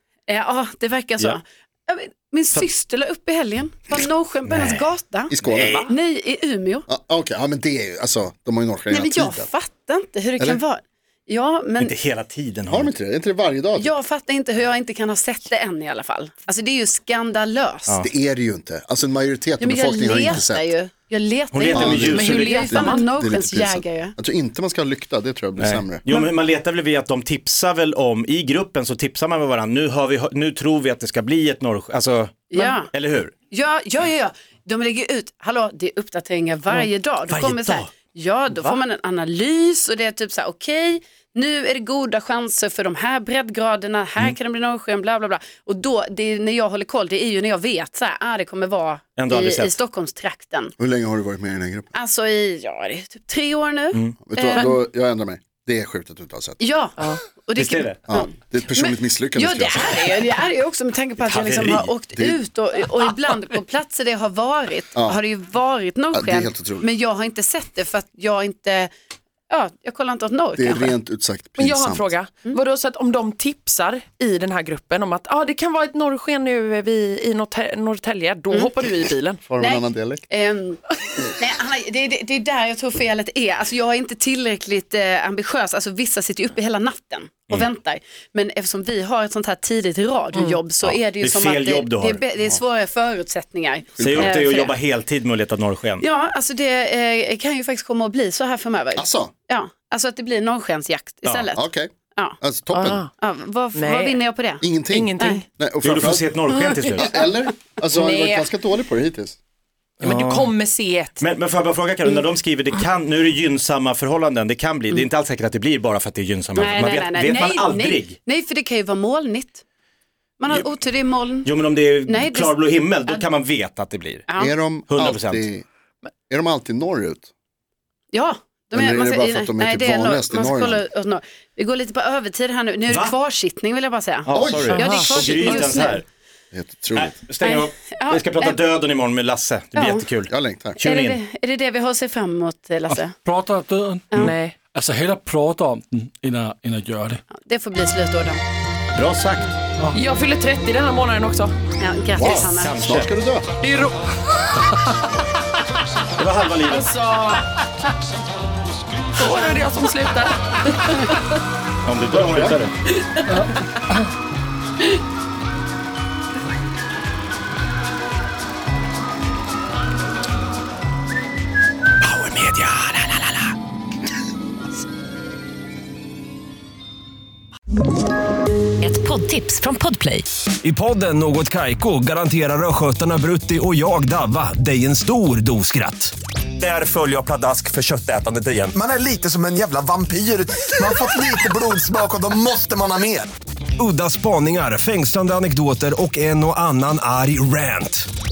Eh, Ja, det verkar så. Ja. Ja, men Min syster la upp i helgen, från Norrsken på hennes gata. Eh, I Skåne? Va? Nej, i Umeå. Ja, Okej, ja men det är ju, alltså de har ju Nej, norrsken hela men jag tiden. fattar inte hur det kan vara. Ja, men Inte hela tiden Har har de de. inte det? Är inte det varje dag? jag fattar inte hur jag inte kan ha sett det än i alla fall. Alltså det är ju skandalöst. Ja. Det är det ju inte. Alltså en majoritet av men jag befolkningen har inte letar sett. ju. Jag letar Hon letar ju. med ljus men och hur lykta. letar man Det är lite Norrskensjägare? pinsamt. Jag tror inte man ska ha lykta, det tror jag blir sämre. Jo men man letar väl vid att de tipsar väl om, i gruppen så tipsar man med varandra, nu, har vi, nu tror vi att det ska bli ett norrsken, alltså, Ja. eller hur? Ja, ja, ja, ja. De lägger ut, hallå, det är uppdateringar varje dag. Då Varje kommer så här, dag? Ja, då får man en analys och det är typ så här, okej, nu är det goda chanser för de här breddgraderna, här Mm. kan det bli norrsken, bla bla bla. Och då, det är när jag håller koll, det är ju när jag vet så här, ah, det kommer vara En dag har vi i, sett. i Stockholmstrakten. Hur länge har du varit med i den här gruppen? Alltså i, ja det är typ tre år nu. Mm. Vet Eh. du, vad, då, jag ändrar mig. Det är sjukt att du inte har sett. Ja. Och Visst är det? Ja, det är ett personligt misslyckande. Ja skulle det jag säga. är det ju. det är det ju också med tanke på att jag liksom haveri. har åkt ut och, och ibland på platser det har varit har det ju varit Ja, det är norrsken. helt otroligt. men jag har inte sett det för att jag inte, ja jag kollar inte åt norr det är kanske. rent ut sagt Men pinsamt. jag har en fråga. Mm. Vadå så att om de tipsar i den här gruppen om att ah, det kan vara ett norrsken nu eh, vi, i Norrtä- Norrtälje, Mm. då hoppar du i bilen. Har de en Nej. annan dialekt? Ehm, nej, Anna, det, det, det är där jag tror felet är. Alltså, jag är inte tillräckligt eh, ambitiös. Alltså, vissa sitter ju uppe hela natten och Mm. väntar. Men eftersom vi har ett sånt här tidigt radiojobb så är det ju det är som fel att det, jobb du har. det, är, be- det är svåra förutsättningar. Säg upp eh, dig och för jobba heltid med att leta norrsken. Ja, alltså det eh, kan ju faktiskt komma att bli så här framöver. Alltså, Ja, alltså att det blir norrskensjakt istället. Ja. okej. Ja. Alltså toppen. Ah. vad, Nej. vad vinner jag på det? Ingenting. Ingenting. Nej. Nej, och Jo, du får framförallt, se ett norrsken till slut. eller? Alltså har jag Nej. varit ganska dålig på det hittills. Ja, men du kommer se ett. Men, men får jag bara fråga Karin, när de skriver det kan, nu är det gynnsamma förhållanden, det kan bli, Mm. det är inte alls säkert att det blir bara för att det är gynnsamma, man vet, vet man aldrig. Nej, nej, för det kan ju vara molnigt. Man har otur, det är moln. Jo men om det är Nej, det- klarblå himmel, då kan man veta att det blir. Ja. Är, de 100%. alltid, är de alltid norrut? Ja. De Eller är man det ska- bara för att de är nej, typ det norr- vanligast i man ska Norrland? kolla åt norr. Vi går lite på övertid här nu. Nu är det Va? kvarsittning vill jag bara säga. Ja, Oj! sorry. Ja, det är Aha. kvarsittning Gryt ens just nu. här. Det är helt otroligt. Nej, Stäng av. Ja, Vi ska prata eh, döden imorgon med Lasse, det blir Ja. jättekul. Jag längtar. Är Tune det, in. det, är det det vi har att se fram emot, eh, Lasse? Prata om döden. Mm. Nej. Alltså hellre prata om den än att, än att göra det. Det får bli slutorden. Bra sagt. Jag fyller 30 den här månaden också. Ja, grattis, Hanna. Snart ska Kanske. du dö. Det är ro- Det var halva livet. alltså... Åh, nu är det jag som slutar. Om du dör slutar du. Power Media, la, la, la, la. Ett poddtips från Podplay. I podden Något Kaiko garanterar östgötarna Brutti och jag, Davva, dig en stor dos skratt. Där följer jag pladask för köttätandet igen. Man är lite som en jävla vampyr. Man har fått lite blodsmak och då måste man ha mer. Udda spaningar, fängslande anekdoter och en och annan arg rant.